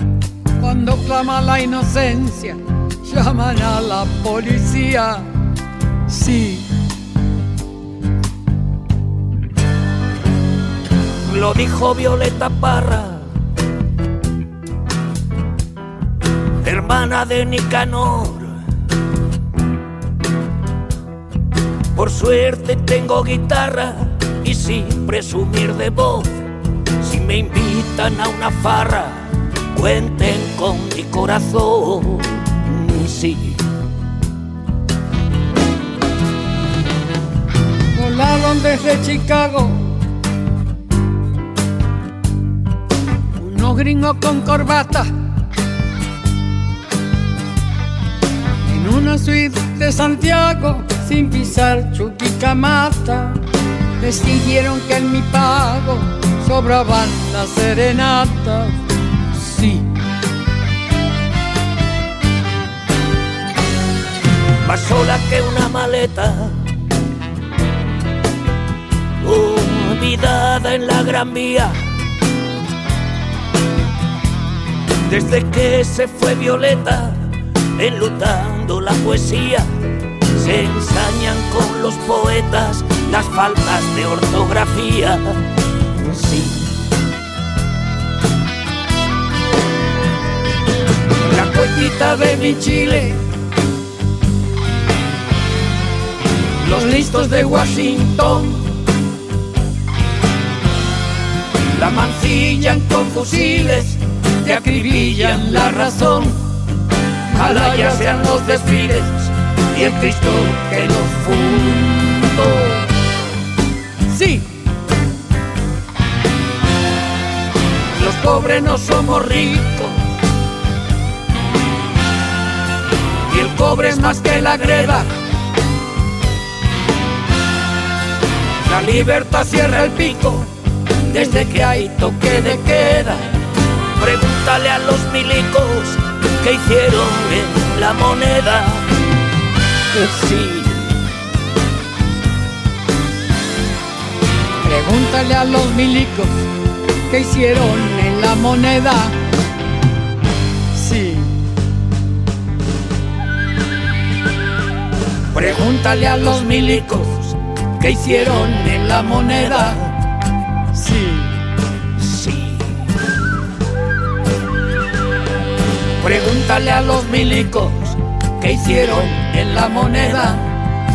Cuando clama la inocencia, llaman a la policía. Sí, Lo dijo Violeta Parra, hermana de Nicanor. Por suerte tengo guitarra y sin presumir de voz. Si me invitan a una farra, cuenten con mi corazón. Sí. volaron desde Chicago. Unos gringos con corbata. En una suite de Santiago, sin pisar Chuquicamata. Decidieron que en mi pago sobraban las serenatas. Sí. más sola que una maleta, olvidada en la gran vía. Desde que se fue Violeta, enlutando la poesía, se ensañan con los poetas las faltas de ortografía. Sí. La cuentita de mi Chile los listos de Washington la mancillan con fusiles, te acribillan la razón. Ojalá ya sean los desfiles y el Cristo que los fundó. Pobres no somos ricos y el cobre es más que la greda. La libertad cierra el pico desde que hay toque de queda. Pregúntale a los milicos que hicieron en la moneda. Sí, Pregúntale a los milicos que hicieron moneda. Sí. Pregúntale a los milicos que hicieron en la moneda. Sí. Sí. Pregúntale a los milicos que hicieron en la moneda.